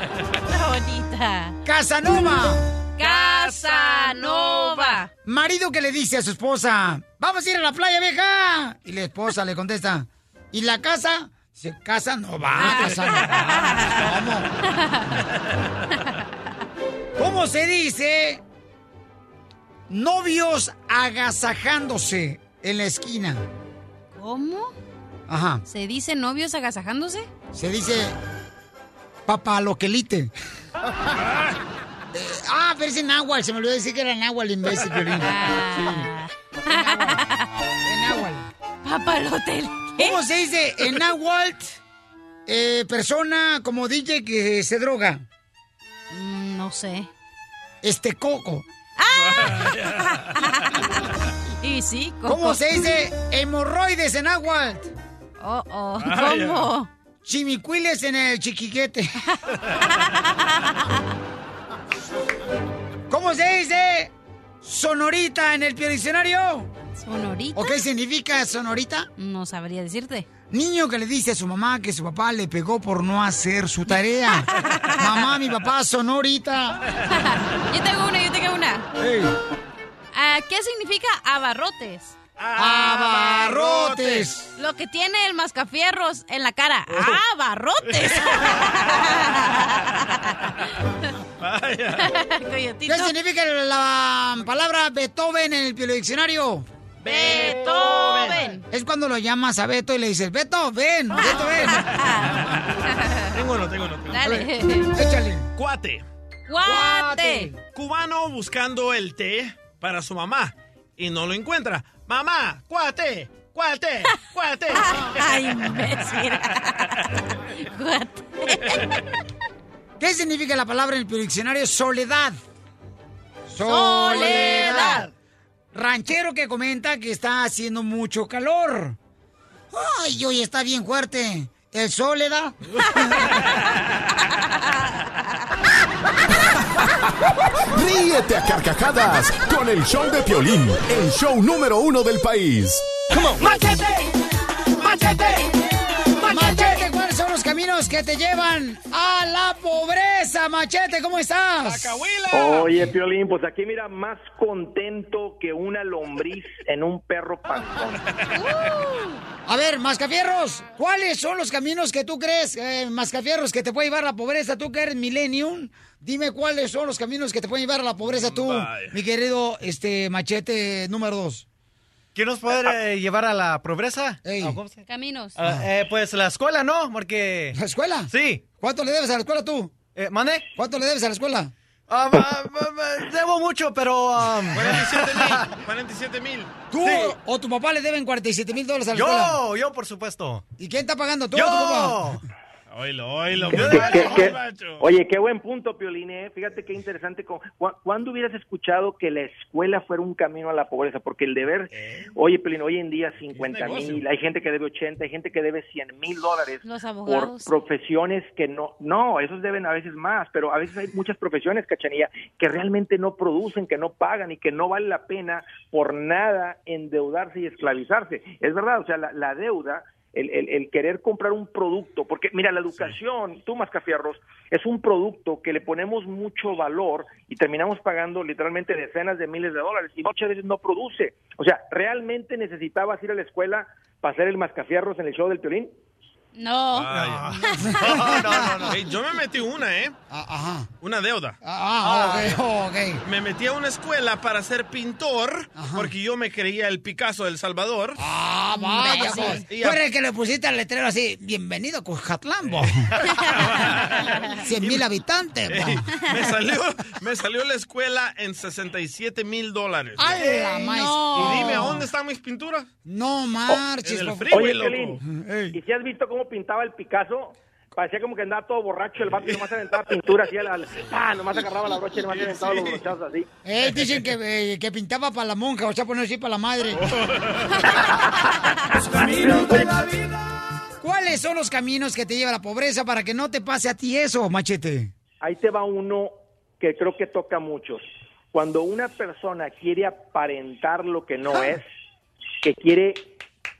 Está bonita. Casanova. Casanova. Marido que le dice a su esposa, vamos a ir a la playa vieja. Y la esposa le contesta, ¿y la casa? Dice, casa no va, Ah. casa no va. ¿Cómo? ¿Cómo se dice novios agasajándose en la esquina? ¿Cómo? Ajá. ¿Se dice novios agasajándose? Se dice papaloquelite. Eh, ah, pero es en náhuatl. Se me olvidó decir que era en náhuatl, imbécil, Piolín. Sí. En náhuatl. Papalotel. ¿Cómo se dice en náhuatl eh, persona como DJ que se droga? Mm, No sé. Este coco. Ah. Y sí, coco. ¿Cómo se dice hemorroides en náhuatl? Oh, oh. ¿Cómo? Chimicuiles en el chiquiquete. ¿Cómo se dice sonorita en el diccionario? ¿Sonorita? ¿O qué significa sonorita? No sabría decirte. Niño que le dice a su mamá que su papá le pegó por no hacer su tarea. mamá, mi papá, sonorita. Yo tengo una, yo tengo una. Ey. Ah, ¿Qué significa abarrotes? Abarrotes. Oh. Lo que tiene el mascafierros en la cara. Ah, ¡Abarrotes! Coyotito. ¿Qué significa la palabra Beethoven en el diccionario? Beethoven. Ah. Es cuando lo llamas a Beto y le dices, Beto, ven, Beto, ven. Tengo uno, tengo uno. tengo uno. Dale. Échale. Cuate. Guate. Cubano buscando el té para su mamá y no lo encuentra. Mamá, cuate, cuate, cuate. Ay, imbécil. Guate. ¿Qué significa la palabra en el diccionario soledad? Soledad. Ranchero que comenta que está haciendo mucho calor. Ay, hoy está bien fuerte. El soledad. Ríete a carcajadas con el show de Piolín, el show número uno del país. ¡Machete! ¡Machete! ¡Machete! ¿Cuáles son los caminos que te llevan a la pobreza, Machete? ¿Cómo estás? Oye, Piolín, pues aquí mira, más contento que una lombriz en un perro panzón. A ver, Mascafierros, ¿cuáles son los caminos que tú crees, eh, Mascafierros, que te puede llevar a la pobreza? Tú que eres millennium, dime cuáles son los caminos que te pueden llevar a la pobreza tú, Vaya. mi querido este Machete número dos. ¿Qué nos puede eh, llevar a la pobreza? ¿O cómo se- Caminos. Ah, eh, pues la escuela, ¿no? Porque... ¿La escuela? Sí. ¿Cuánto le debes a la escuela tú? Eh, ¿Mande? ¿Cuánto le debes a la escuela? Ah, ah, ah, ah, debo mucho, pero... ah, 47 mil. ¿Tú o tu papá le deben 47 mil dólares a la escuela? yo, yo, por supuesto. ¿Y quién está pagando? ¿Tú o tu papá? ¡Yo! Oilo, oilo. Que- pues, que- vale, que- macho. oye, qué buen punto, Piolín. ¿eh? Fíjate qué interesante. co- cu- ¿Cuándo hubieras escuchado que la escuela fuera un camino a la pobreza? Porque el deber, oye, Piolín, hoy en día 50 negocio. mil, hay gente que debe 80, hay gente que debe 100 mil dólares Los por abogados. profesiones que no, no, esos deben a veces más, pero a veces hay muchas profesiones, cachanilla, que realmente no producen, que no pagan y que no vale la pena por nada endeudarse y esclavizarse. Es verdad, o sea, la, la deuda, el, el- el querer comprar un producto, porque mira, la educación, tú mascafierros, es un producto que le ponemos mucho valor y terminamos pagando literalmente decenas de miles de dólares y muchas veces no produce. O sea, ¿realmente necesitabas ir a la escuela para hacer el mascafierros en el show del Piolín? No. Ah. No, no, no. Ey, yo me metí una, ¿eh? Ajá. Una deuda. Ah, ok, Me metí a una escuela para ser pintor porque yo me creía el Picasso del Salvador. Ah, vaya, pues. Y Tú a- eres el que le pusiste al letrero así, bienvenido a Cuscatlambo. Cien mil habitantes, po. Ey, me, salió, me salió la escuela en 67 mil dólares. ¡A la maíz! Y dime, ¿a dónde están mis pinturas? No marches, En el por freeway, Oye, loco. Piolín, ¿y si has visto cómo pintaba el Picasso? Parecía como que andaba todo borracho el vato y nomás aventaba pintura así, al, al- ah, nomás agarraba la brocha y nomás aventaba los brochazos así. Eh, dicen que, eh, que pintaba para la monja, o sea, poner así para la madre. ¿Cuáles son los caminos que te lleva a la pobreza para que no te pase a ti eso, machete? Ahí te va uno que creo que toca a muchos. Cuando una persona quiere aparentar lo que no es, que quiere